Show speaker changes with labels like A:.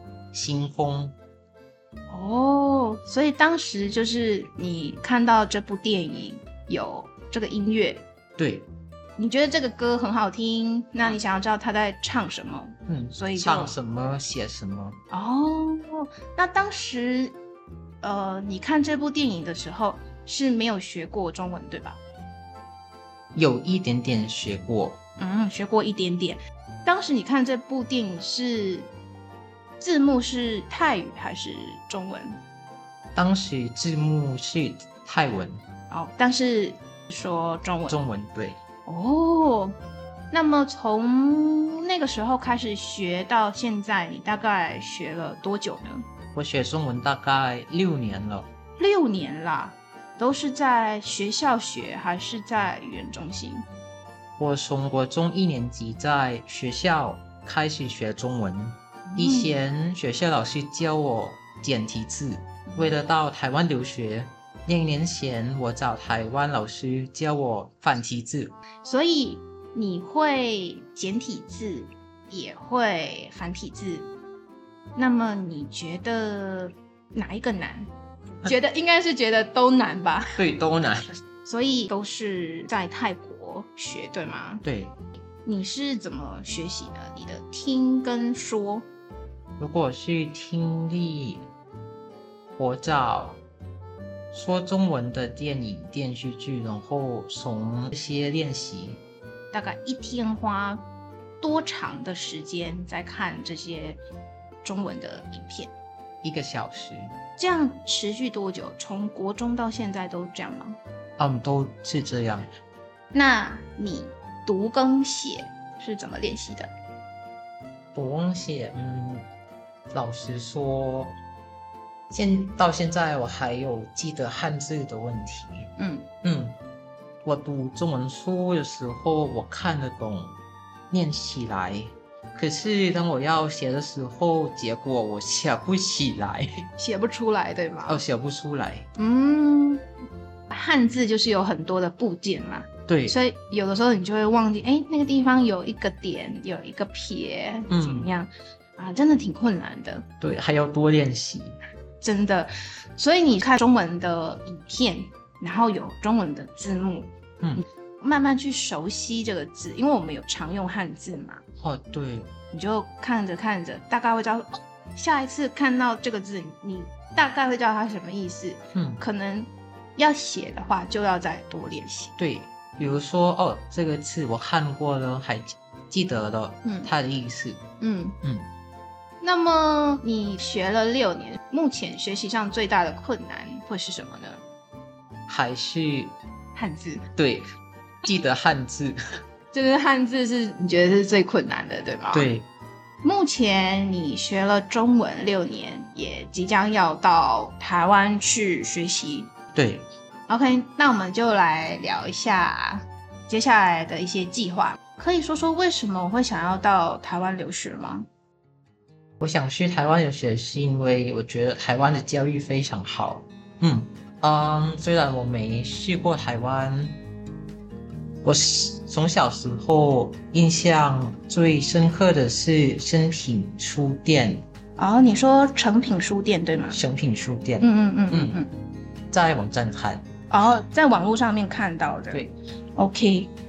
A: 《星空》。
B: 哦，所以当时就是你看到这部电影有这个音乐，
A: 对，
B: 你觉得这个歌很好听，那你想要知道他在唱什么？
A: 嗯，
B: 所以就
A: 唱什么写什么。
B: 哦，那当时呃，你看这部电影的时候是没有学过中文对吧？
A: 有一点点学过，
B: 嗯，学过一点点。当时你看这部电影是字幕是泰语还是中文？
A: 当时字幕是泰文、
B: 哦，但是说中文。
A: 中文，对，
B: 哦，那么从那个时候开始学到现在，你大概学了多久呢？
A: 我学中文大概六年了，
B: 六年啦，都是在学校学还是在语言中心？
A: 我从国中一年级在学校开始学中文，以前学校老师教我简体字，为了到台湾留学，两年前我找台湾老师教我繁体字，
B: 所以你会简体字，也会繁体字。那么你觉得哪一个难？觉得应该是觉得都难吧，
A: 对，都难，
B: 所以都是在泰国学，对吗？
A: 对。
B: 你是怎么学习的？你的听跟说？
A: 如果是听力，我找说中文的电影、电视剧，然后从这些练习。
B: 大概一天花多长的时间在看这些中文的影片？
A: 一个小时，
B: 这样持续多久？从国中到现在都这样吗？
A: 嗯，都是这样。
B: 那你读跟写是怎么练习的？
A: 不忘写，嗯，老实说，现到现在我还有记得汉字的问题。
B: 嗯，
A: 嗯，我读中文书的时候，我看得懂，念起来。可是当我要写的时候，结果我写不起来，
B: 写不出来对吗
A: 哦，写不出来。
B: 嗯，汉字就是有很多的部件嘛，
A: 对，
B: 所以有的时候你就会忘记，哎、那个地方有一个点，有一个撇，
A: 嗯
B: 怎么样？啊，真的挺困难的。
A: 对，还要多练习。
B: 真的。所以你看中文的影片，然后有中文的字幕，
A: 嗯，
B: 慢慢去熟悉这个字，因为我们有常用汉字嘛，
A: 哦，对，
B: 你就看着看着，大概会知道，哦，下一次看到这个字，你大概会知道它什么意思。
A: 嗯，
B: 可能要写的话，就要再多练习。
A: 对，比如说哦，这个字我看过了，还记记得了，
B: 嗯
A: 它的意思，
B: 嗯
A: 嗯。
B: 那么你学了六年，目前学习上最大的困难会是什么呢？
A: 还是
B: 汉字，
A: 对，记得汉字，
B: 就是汉字是你觉得是最困难的，对吗？。
A: 对，
B: 目前你学了中文六年，也即将要到台湾去学习。
A: 对，
B: OK，那我们就来聊一下接下来的一些计划。可以说说为什么我会想要到台湾留学吗？
A: 我想去台湾留学是因为我觉得台湾的教育非常好。嗯嗯，虽然我没去过台湾，我是从小时候印象最深刻的是诚品书店，
B: 哦，你说诚品书店对吗？
A: 诚品书店、
B: 嗯嗯嗯嗯
A: 在网站看，
B: 嗯。哦，在网络上面看到的。
A: 对。
B: OK，